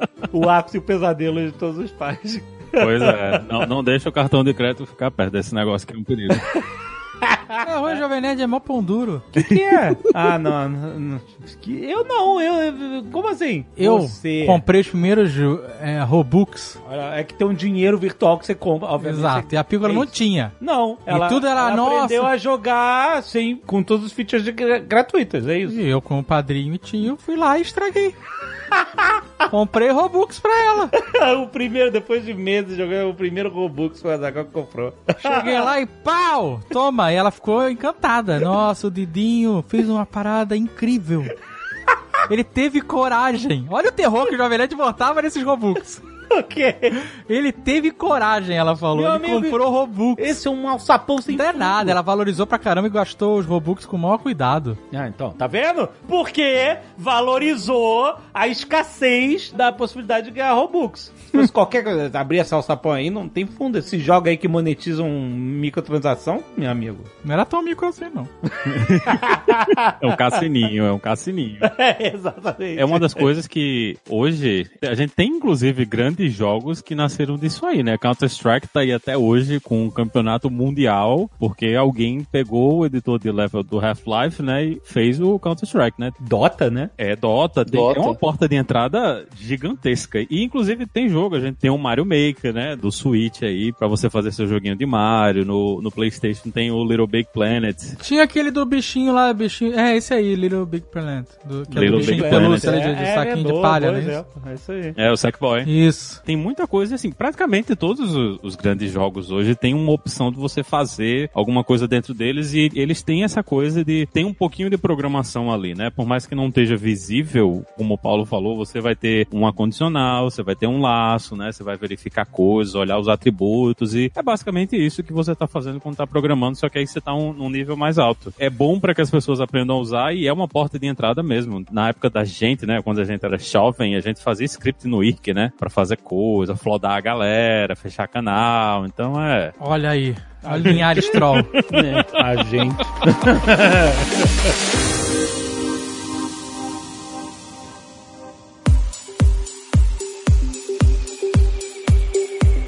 o ápice e o pesadelo de todos os pais. Pois é, não, não deixa o cartão de crédito ficar perto desse negócio que é um perigo. É, arroz Jovem Nerd é mó pão duro. O que é? Ah, não, não, não. Que- Eu não, eu. Como assim? Eu Você. comprei os primeiros é, Robux. Olha, é que tem um dinheiro virtual que você compra, obviamente. Exato. E a Pícola É não tinha. Não, ela, tudo era, ela nossa. aprendeu a jogar, assim, com todos os features de gra- gratuitos, é isso? E eu, como padrinho e tio, fui lá e estraguei. Comprei Robux pra ela. o primeiro, depois de meses jogando, o primeiro Robux foi a Zagal que comprou. Cheguei lá e pau! Toma! E ela ficou encantada. Nossa, o Didinho fez uma parada incrível. Ele teve coragem. Olha o terror que o Jovem Nerd botava nesses Robux. O quê? Ele teve coragem, ela falou. Meu Ele amigo, comprou Robux. Esse é um alçapão sem Não é nada, ela valorizou pra caramba e gastou os Robux com o maior cuidado. Ah, então, tá vendo? Porque valorizou a escassez da possibilidade de ganhar Robux. Fosse qualquer coisa, abrir essa alçapão aí, não tem fundo. Esse jogo aí que monetizam microtransação, meu amigo. Não era tão mico assim, não. É um cassininho, é um cassininho. É, exatamente. É uma das coisas que hoje a gente tem inclusive grandes jogos que nasceram disso aí, né? Counter-Strike tá aí até hoje com um campeonato mundial, porque alguém pegou o editor de level do Half-Life, né, e fez o Counter-Strike, né? Dota, né? É Dota, tem- Dota. é uma porta de entrada gigantesca. E inclusive tem jogo, a gente tem o Mario Maker, né, do Switch aí, pra você fazer seu joguinho de Mario, no, no PlayStation tem o Little Big Planet. Tinha aquele do bichinho lá, bichinho. É, esse aí, Little Big Planet. Do, que é Little do bichinho Big de pelúcia Planet. ali, de, de saquinho de boa, palha, boa né? É isso aí. É, o Sackboy. Isso. Tem muita coisa, assim, praticamente todos os, os grandes jogos hoje tem uma opção de você fazer alguma coisa dentro deles e eles têm essa coisa de, tem um pouquinho de programação ali, né? Por mais que não esteja visível, como o Paulo falou, você vai ter um condicional, você vai ter um laço, né? Você vai verificar coisas, olhar os atributos e é basicamente isso que você tá fazendo quando tá programando, só que aí você tá um, num nível mais alto. É bom para que as pessoas aprendam a usar e é uma porta de entrada mesmo. Na época da gente, né? Quando a gente era jovem, a gente fazia script no Wiki, né? Pra fazer coisa, flodar a galera, fechar canal. Então é. Olha aí. A linhares troll. A gente.